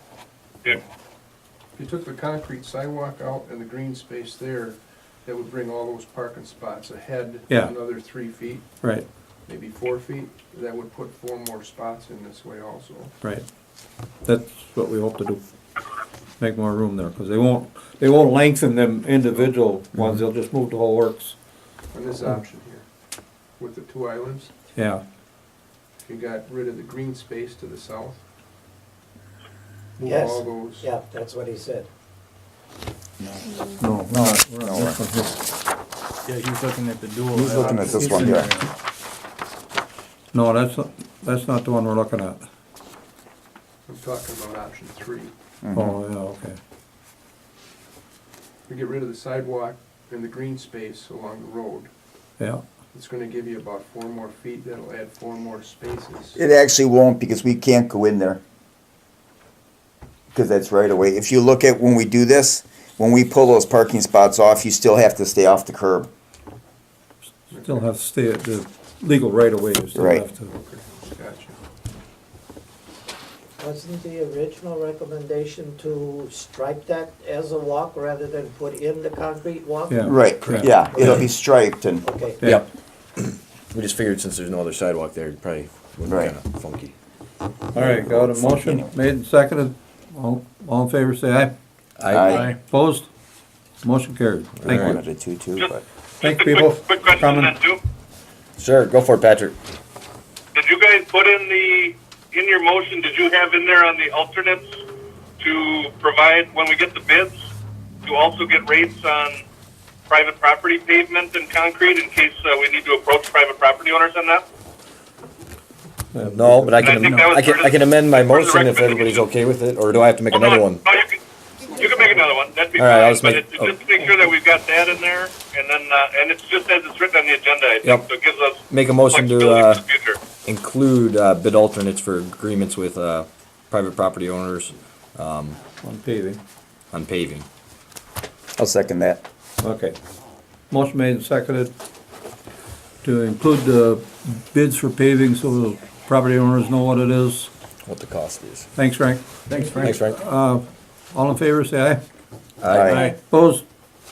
to, yeah, if you took the concrete sidewalk out and the green space there, that would bring all those parking spots ahead Yeah. another three feet, Right, maybe four feet. That would put four more spots in this way also. right. That's what we hope to do. Make more room there, because they won't, they won't lengthen them individual ones, they'll just move the whole works. On this option here, with the two islands, Yeah, you got rid of the green space to the south. Move Yes. all those, Yeah, that's what he said. no, we're not, we're not looking here. Yeah, he's looking at the dual. He's looking at this It's one in here. there. No, that's, not- that's not the one we're looking at. I'm talking about option three. Oh, yeah, okay. You get rid of the sidewalk and the green space along the road. Yeah, It's gonna give you about four more feet. That'll add four more spaces. It actually won't because we can't go in there. Because that's right away. If you look at when we do this, when we pull those parking spots off, you still have to stay off the curb. still have to stay at the legal right of way, you still Right. have to. Gotcha. Wasn't the original recommendation to stripe that as a walk rather than put in the concrete walk? Yeah. Right, Correct. yeah, it'll be striped and, Okay, Yeah. Yep. We just figured since there's no other sidewalk there, it probably would be Right. kind of funky. All right, got a motion made and seconded. All, all in favor, say aye. Aye. Aye. Opposed? Motion carried. I Thank you. wanted a two-two, but. Thanks, Just a quick- people. Quick question on coming. that too. Sure, go for it, Patrick. Did you guys put in the, in your motion, did you have in there on the alternates to provide, when we get the bids, to also get rates on private property pavement and concrete in case uh, we need to approach private property owners on that? No, but I I can, think that was I can, part of- I can amend my part of the motion if everybody's recommendation. okay with it, or do I have to make Well, no, another one? No, you can, you can make another one, that'd be All right, I'll fine, just but make- oh. it- just to make sure that we've got that in there, and then, uh, and it's just as it's written on the agenda, I think, Yep. so it gives us Make a motion to, flexibility for uh, the future. include, uh, bid alternates for agreements with, uh, private property owners On paving. on paving. I'll second that. Okay. Motion made and seconded to include the bids for paving so the property owners know what it is. What the cost is. Thanks, Frank. Thanks, Frank. Thanks, Frank. All in favor, say aye. Aye. Opposed?